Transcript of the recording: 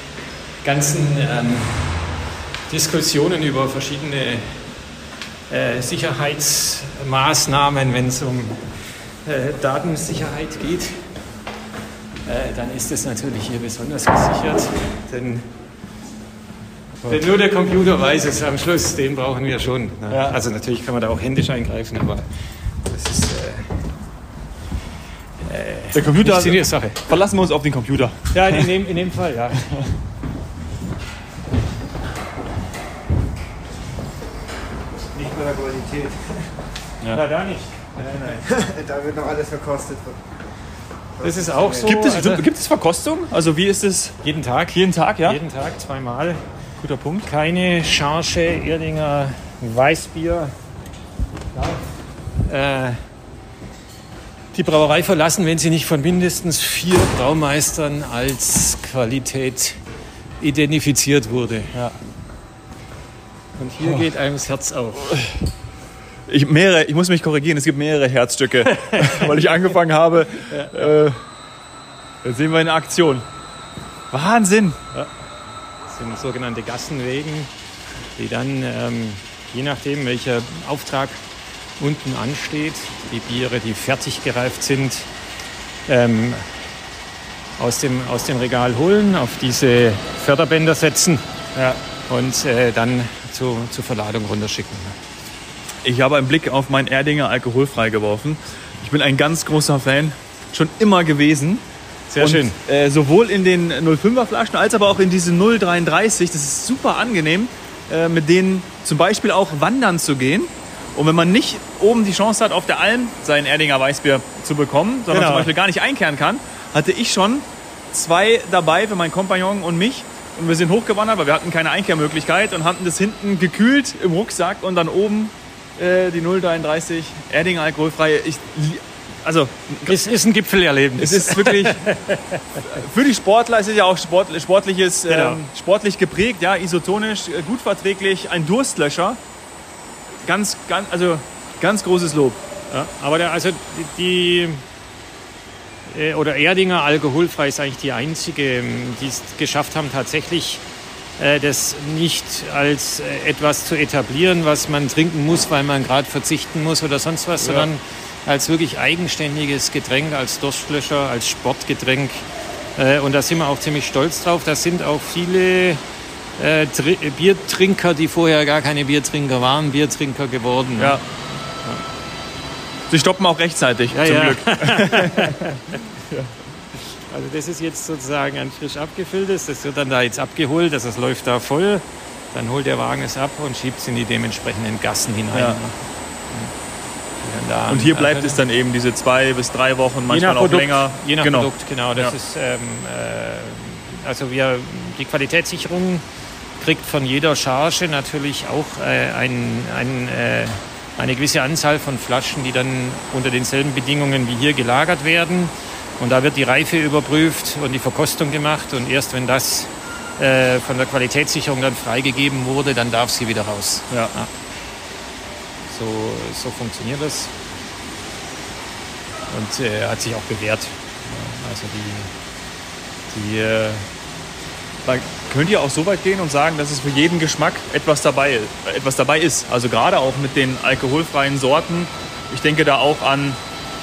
ganzen ähm, Diskussionen über verschiedene äh, Sicherheitsmaßnahmen, wenn es um äh, Datensicherheit geht, äh, dann ist es natürlich hier besonders gesichert, denn, denn nur der Computer weiß es am Schluss, den brauchen wir schon. Ne? Ja. Also natürlich kann man da auch händisch eingreifen, aber das ist äh, Der Computer. Sache. Verlassen wir uns auf den Computer. Ja, in dem, in dem Fall, ja. Nicht bei der Qualität. Ja. Na, da nicht. Nein, nein. da wird noch alles verkostet. Das ist auch so. Gibt es, also gibt es Verkostung? Also wie ist es? jeden Tag. Jeden Tag, ja? Jeden Tag, zweimal. Guter Punkt. Keine Charge Erdinger Weißbier. Ja. Äh, die Brauerei verlassen, wenn sie nicht von mindestens vier Braumeistern als Qualität identifiziert wurde. Ja. Und hier geht einem das Herz auf. Ich, mehrere, ich muss mich korrigieren, es gibt mehrere Herzstücke, weil ich angefangen habe. Äh, jetzt sehen wir in Aktion. Wahnsinn! Das sind sogenannte Gassenwegen, die dann, ähm, je nachdem welcher Auftrag unten ansteht, die Biere, die fertig gereift sind, ähm, aus, dem, aus dem Regal holen, auf diese Förderbänder setzen Ja. und äh, dann zu, zur Verladung runterschicken. Ich habe einen Blick auf mein Erdinger alkoholfrei geworfen. Ich bin ein ganz großer Fan, schon immer gewesen. Sehr Und, schön. Äh, sowohl in den 05er Flaschen als aber auch in diese 033. Das ist super angenehm, äh, mit denen zum Beispiel auch wandern zu gehen. Und wenn man nicht oben die Chance hat, auf der Alm sein Erdinger Weißbier zu bekommen, sondern Genau. zum Beispiel gar nicht einkehren kann, hatte ich schon zwei dabei für meinen Kompagnon und mich. Und wir sind hochgewandert, weil wir hatten keine Einkehrmöglichkeit und hatten das hinten gekühlt im Rucksack und dann oben äh, die 033 Erdinger alkoholfreie. Ich, also Es ist ein Gipfelerlebnis. es ist wirklich für die Sportler, es ist ja auch Sport, sportliches, Genau. ähm, sportlich geprägt, ja, isotonisch, äh, gut verträglich, ein Durstlöscher. Ganz, ganz, also ganz großes Lob. Ja, aber der, also die, äh, oder Erdinger alkoholfrei ist eigentlich die einzige, ähm, die es geschafft haben, tatsächlich das nicht als äh, etwas zu etablieren, was man trinken muss, weil man gerade verzichten muss oder sonst was, Ja. sondern als wirklich eigenständiges Getränk, als Durstlöscher, als Sportgetränk. Äh, Und da sind wir auch ziemlich stolz drauf. Da sind auch viele äh, Tri Biertrinker, die vorher gar keine Biertrinker waren, Biertrinker geworden. ne? Ja. Sie stoppen auch rechtzeitig, Ja, zum ja. Glück. Also das ist jetzt sozusagen ein frisch abgefülltes, das wird dann da jetzt abgeholt, also es läuft da voll, dann holt der Wagen es ab und schiebt es in die dementsprechenden Gassen hinein. Ja. Und hier bleibt es dann eben diese zwei bis drei Wochen, manchmal auch Produkt, länger. Je nach genau. Produkt, genau. Das Ja. ist, ähm, äh, also wir, die Qualitätssicherung kriegt von jeder Charge natürlich auch äh, ein, ein, äh, eine gewisse Anzahl von Flaschen, die dann unter denselben Bedingungen wie hier gelagert werden. Und da wird die Reife überprüft und die Verkostung gemacht. Und erst wenn das äh, von der Qualitätssicherung dann freigegeben wurde, dann darf sie wieder raus. Ja. So, so funktioniert das. Und äh, hat sich auch bewährt. Ja, Also die, die äh, Man könnte ja auch so weit gehen und sagen, dass es für jeden Geschmack etwas dabei, äh, etwas dabei ist. Also gerade auch mit den alkoholfreien Sorten. Ich denke da auch an,